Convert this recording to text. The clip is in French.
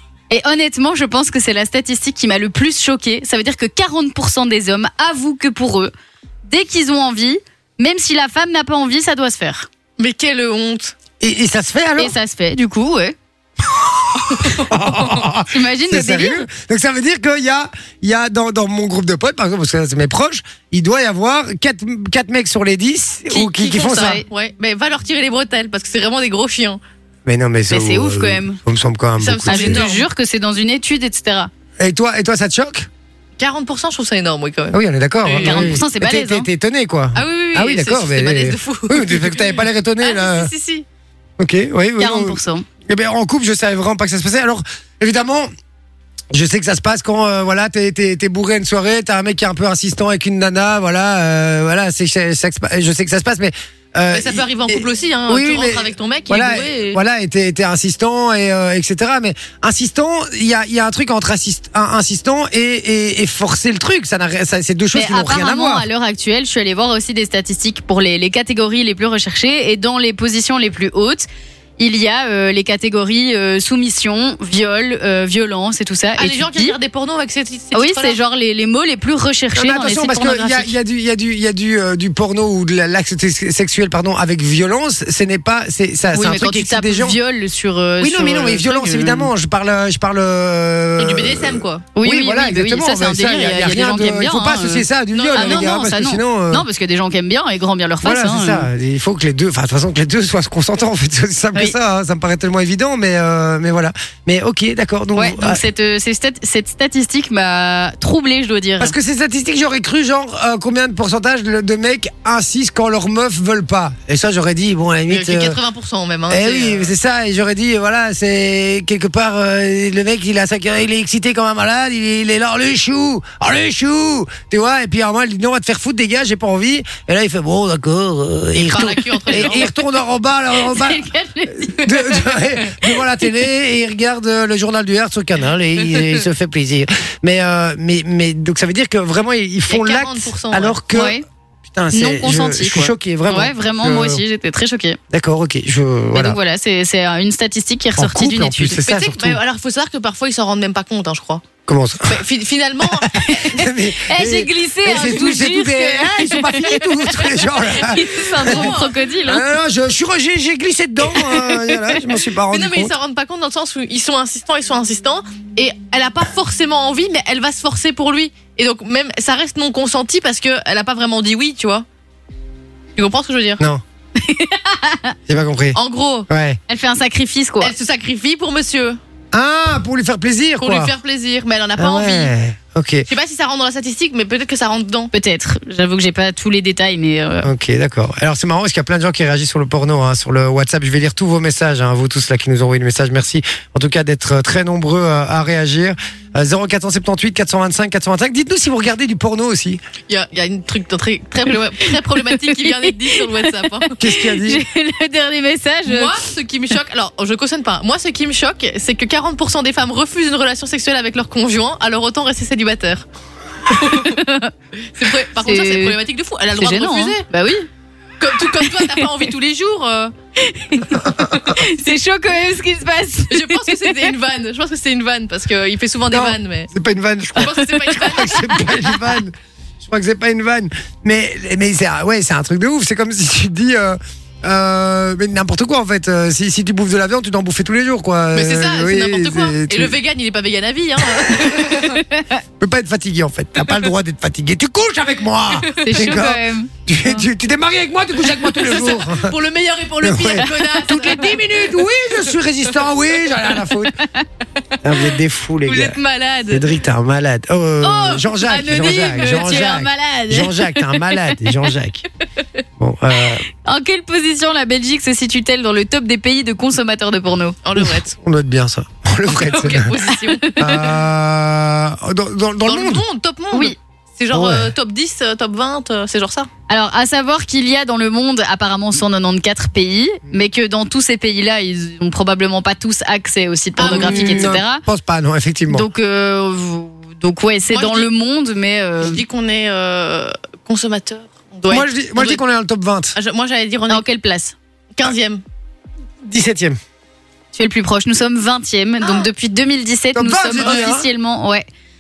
Et honnêtement, je pense que c'est la statistique qui m'a le plus choquée. Ça veut dire que 40% des hommes avouent que pour eux, dès qu'ils ont envie, même si la femme n'a pas envie, ça doit se faire. Mais quelle honte Et, et ça se fait alors Et ça se fait, du coup, ouais. T'imagines C'est le délire sérieux Donc ça veut dire qu'il y a, il y a dans, dans mon groupe de potes, par exemple, parce que ça, c'est mes proches, il doit y avoir 4, quatre mecs sur les 10 ou, qui, qui font ça. Ouais, mais va leur tirer les bretelles parce que c'est vraiment des gros chiens. Mais non, mais c'est, Mais c'est ouf, quand même. Ça me semble quand même Ça me beaucoup. Ah, semble je C'est te énorme. jure que c'est dans une étude, etc. Et toi, et toi, ça te choque 40%, je trouve ça énorme, oui, quand Ah même. oui, on est d'accord. Oui, hein. 40%, Mais t'es- c'est balèze, T'es, hein. t'es étonné, quoi. Ah oui, oui, oui. Ah oui, c'est- d'accord, C'est mais- balèze de fou. Oui, tu fais que t'avais pas l'air étonné, là. Ah, si, si, si. Ok, Euh, oui, oui. oui. 40%. Eh bien, en couple, je savais vraiment pas que ça se passait. Alors, évidemment, je sais que ça se passe quand, euh, voilà, t'es, t'es, t'es bourré à une soirée, t'as un mec qui est un peu insistant avec une nana, voilà, euh, voilà, c'est, c'est- c'est- je sais que ça se passe, mais. euh, Mais ça peut arriver en et- couple aussi, hein. oui, tu oui, rentres mais- avec ton mec, Voilà, il est bourré. et- et- voilà, et t'es, t'es insistant et euh, etc. Mais insistant, il y a, il y a un truc entre insist- un- insistant et, et, et forcer le truc. Ça, n'a rien- ça- c'est deux choses Mais qui n'ont rien à apparemment, voir. à l'heure actuelle, je suis allée voir aussi des statistiques pour les, les catégories les plus recherchées et dans les positions les plus hautes. Il y a euh, les catégories euh, soumission, viol, euh, violence et tout ça. Ah, et les tu gens te qui dis- regardent des pornos avec ces Ah ces Oui, titres-là. c'est genre les, les mots les plus Non, recherchés mais dans les attention sites parce qu'il y a, pornographiques. il y a du, il y a du, il y a du, euh, du porno ou de la- l'acte sexuel pardon avec violence. Ce n'est pas, c'est, ça, Oui, c'est un mais quand truc qui tu excite tapes des gens. viol sur. euh, Oui, non, sur mais non, le mais violence, truc, euh, évidemment. Je parle, euh, je parle. Et euh, du BDSM, quoi. Oui, oui, oui, voilà, oui, bah oui, exactement. ça, c'est mais un délire. Il y a, il y a des rien gens de- qui aiment Il bien. faut pas hein, associer euh. ça à du Non, viol, ah, les non, gars, non, parce ça, que non. sinon. euh, Non, parce que des gens qui aiment bien et grand bien leur face. Voilà, c'est hein, euh. ça. Il faut que les deux, enfin, de toute façon, que les deux soient consentants, en fait. C'est aussi simple Oui. que ça. hein. Ça me paraît tellement évident, mais, euh, mais voilà. Mais ok, d'accord. Donc, Ouais, ah, donc cette, euh, ces stat- cette statistique m'a troublée, je dois dire. parce que ces statistiques, j'aurais cru, genre, euh, combien de pourcentage de de mecs insistent quand leurs meufs veulent pas. Et ça, j'aurais dit, bon, à la Euh, limite. C'est euh, 80% même. Hein, Eh c'est, oui, euh, c'est ça. Et j'aurais dit, voilà, c'est quelque part euh, le mec, il a sa il est excité comme un malade, il est, il est là, oh, le chou, oh, le chou, tu vois. Et puis alors, moi, il dit non, on va te faire foutre, des gars, j'ai pas envie. Et là, il fait bon, d'accord. euh, et il par retourne, la queue entre les et- jambes. et il retourne en bas, là, en bas C'est le cas de le dire. de- de- devant la télé et il regarde euh, le journal du Hertz sur Canal et il, il se fait plaisir. Mais euh, mais mais donc ça veut dire que vraiment ils ils font Il y a l'acte 40%, ouais. alors que Ouais, putain c'est Non je- consenti, Je, suis quoi. choqué vraiment. ouais, vraiment, Je- moi aussi, j'étais très choquée. D'accord, ok. Je Mais voilà. Donc voilà, c'est c'est, euh, une statistique qui est En ressortie couple d'une en plus, étude. c'est ça Mais tu sais que- surtout. mais alors, faut savoir que parfois ils s'en rendent même pas compte, hein, je crois. Comment ça Mais fi- finalement, Mais- Eh, j'ai mais- glissé, mais hein, c'est je tout, vous c'est jure tout des- que- Ah, ils sont pas finis tous, tous les gens là. C'est un gros crocodile. Ah, hein. non, non, je, je suis Roger, j'ai glissé dedans. euh, voilà, je m'en suis pas mais rendu non, mais ils compte. s'en rendent pas compte dans le sens où ils sont insistants, ils sont insistants, et elle a pas forcément envie, mais elle va se forcer pour lui. Et donc même, ça reste non consenti parce que elle a pas vraiment dit oui, tu vois. Tu comprends ce que je veux dire Non. J'ai pas compris. En gros, Ouais. Elle fait un sacrifice, quoi. elle se sacrifie pour Monsieur, Ah, pour lui faire plaisir, pour quoi. lui faire plaisir, mais elle en a pas ah envie. ouais. Ok. Je sais pas si ça rentre dans la statistique, mais peut-être que ça rentre dedans. Peut-être. J'avoue que j'ai pas tous les détails, mais. euh, Ok, d'accord. Alors c'est marrant parce qu'il y a plein de gens qui réagissent sur le porno, hein, sur le WhatsApp. Je vais lire tous vos messages, hein, vous tous là qui nous envoyez des messages. Merci en tout cas d'être euh, très nombreux euh, à réagir. Euh, 0478 425 425. Dites-nous si vous regardez du porno aussi. Il y a, il y a une truc très, très, très problématique qui vient d'être dit sur le WhatsApp. hein. Qu'est-ce qu'il a dit J'ai le dernier message. euh, Moi, ce qui me choque, alors je cautionne pas, moi ce qui me choque, c'est que 40% des femmes refusent une relation sexuelle avec leur conjoint, alors autant rester célibataire. C'est vrai. Par contre, ça, C'est- c'est problématique de fou. Elle a le droit C'est gênant. de refuser. hein. Bah oui. Comme, tout comme toi, t'as pas envie tous les jours. euh. C'est chaud quand même ce qui se passe. Je pense que c'était une vanne. Je pense que c'est une vanne parce qu'il fait souvent des Non. vannes, mais. C'est pas une vanne, je crois. Je pense que c'est pas une que vanne. c'est pas une vanne. Je crois que c'est pas une vanne. Mais, mais c'est un- ouais, c'est un truc de ouf. C'est comme si tu dis. euh, euh, mais n'importe quoi en fait. Euh, Si, si tu bouffes de la viande, tu t'en bouffais tous les jours quoi. Mais c'est ça, Euh, oui, c'est n'importe quoi. c'est- Et tu le vegan, il est pas vegan à vie, hein. peux pas être fatigué en fait. T'as pas le droit d'être fatigué. Tu couches avec moi. C'est chaud D'accord. quand même. Tu, tu- tu t'es marié avec moi, tu couches avec moi tous les jours. pour le meilleur et pour le pire, Ouais. connasse. Toutes les 10 minutes, oui, je suis résistant, oui, j'en ai rien à foutre. Ah, vous êtes des fous, les Vous gars. êtes malade. Cédric, t'es un malade. Oh, Oh, Jean-Jacques, anonyme, Jean-Jacques, tu es un Jean-Jacques. malade. Jean-Jacques, t'es un malade, Jean-Jacques. Bon, euh, En quelle position la Belgique se situe-t-elle dans le top des pays de consommateurs de porno En levrette. on note bien ça. On le ferait. En quelle position Euh, dans, dans- dans Dans le monde top monde. Oui. C'est genre Ah ouais. euh, top 10, euh, top 20, euh, c'est genre ça. Alors, à savoir qu'il y a dans le monde apparemment 194 pays, Mm. mais que dans tous ces pays-là, ils n'ont probablement pas tous accès aux sites Ah oui. pornographiques, Hmm, Non, etc. Je pense pas, non, effectivement. Donc, euh, vous- donc ouais, c'est Moi, je dans dis- le monde, mais euh, Je dis qu'on est euh, consommateur. On doit moi, être- je dis, moi, on je dis doit qu'on est dans le top 20. être- Ah, je- Moi, j'allais dire on est en quelle place 15e. 17ème. Tu es le plus proche. Nous sommes 20e, Ah. donc depuis 2017, Top nous 20, sommes j'ai dit, hein officiellement ouais,